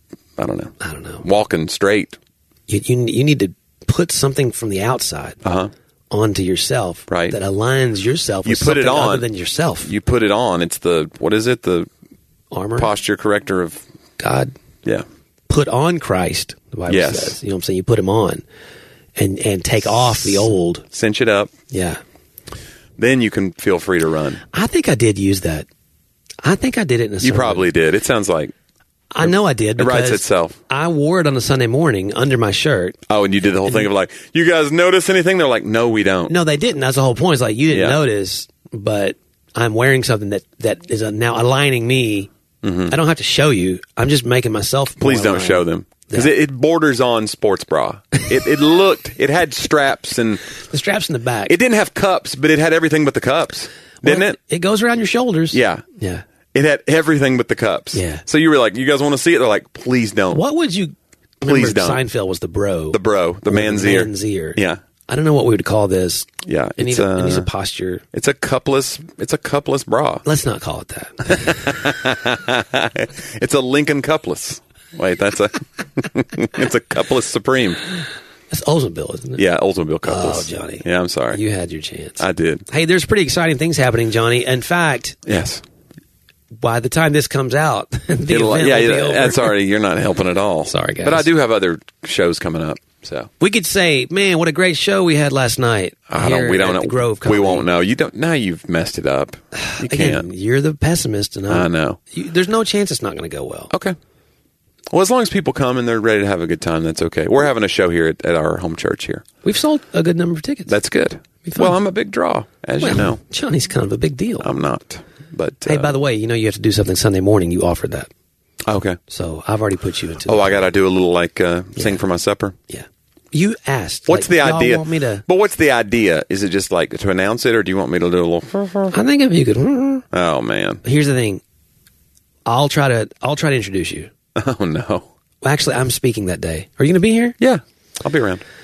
I don't know I don't know. walking straight. You, you, you need to put something from the outside Uh huh. onto yourself Right. that aligns yourself You with put it something on. other than yourself. You put it on. It's the what is it? The Armor. posture corrector of God yeah. put on Christ, the Bible Yes. says. You know what I'm saying? You put him on and, and take off the old. Cinch it up. Yeah. Then you can feel free to run. I think I did use that. I think I did it in a You probably did. It sounds like I know I did it because writes itself. I wore it on a Sunday morning under my shirt Oh, and you did the whole thing of like, you guys notice anything? They're like, no, we don't. No, they didn't. That's the whole point. It's like you didn't Yeah. notice, but I'm wearing something that that is uh, now aligning me. I don't have to show you. I'm just making myself. more Mm-hmm. Please don't aligned. show them because Yeah. it, it borders on sports bra. It, it looked, it had straps and The straps in the back. It didn't have cups, but it had everything but the cups, didn't Well, it? It goes around your shoulders. Yeah. yeah. It had everything but the cups. Yeah. So you were like, you guys want to see it? They're like, please don't. What would you? Please remember don't. Seinfeld was the bro. The bro, the Or the man's ear. man's ear. Yeah. I don't know what we would call this. Yeah, It it's uh, needs, a, it needs a- a posture. It's a cupless. It's a cupless bra. Let's not call it that. It's a Lincoln cupless. Wait, that's a. it's a cupless supreme. That's Oldsmobile, isn't it? Yeah, Oldsmobile cupless. Oh, Johnny. Yeah, I'm sorry. You had your chance. I did. hey, there's pretty exciting things happening, Johnny. In fact, Yes. by the time this comes out, the It'll- event yeah, will be yeah, over. that's already. You're not helping at all. Sorry, guys. But I do have other shows coming up. So We could say, man, what a great show we had last night. I don't. here We don't at know. The Grove. we Comedy. won't know. You don't. Now you've messed it up. You Again, can't. you're the pessimist, and I'm- I know. Oh. You, there's no chance it's not going to go well. Okay. Well, as long as people come and they're ready to have a good time, that's okay. We're having a show here at, at our home church here. We've sold a good number of tickets. That's good. Be fun. Well, I'm a big draw, as Well, you know. Johnny's kind of a big deal. I'm uh, not. But hey, by the way, you know you have to do something Sunday morning. You offered that, okay. so I've already put you into. Oh, the- I got to do a little like uh, sing for my supper. yeah. You asked. What's the like, y'all idea? Want me to? But what's the idea? Is it just like to announce it, or do you want me to do a little? I think if you could. Oh man! Here's the thing. I'll try to. I'll try to introduce you. Oh no! Well, actually, I'm speaking that day. Are you going to be here? Yeah, I'll be around.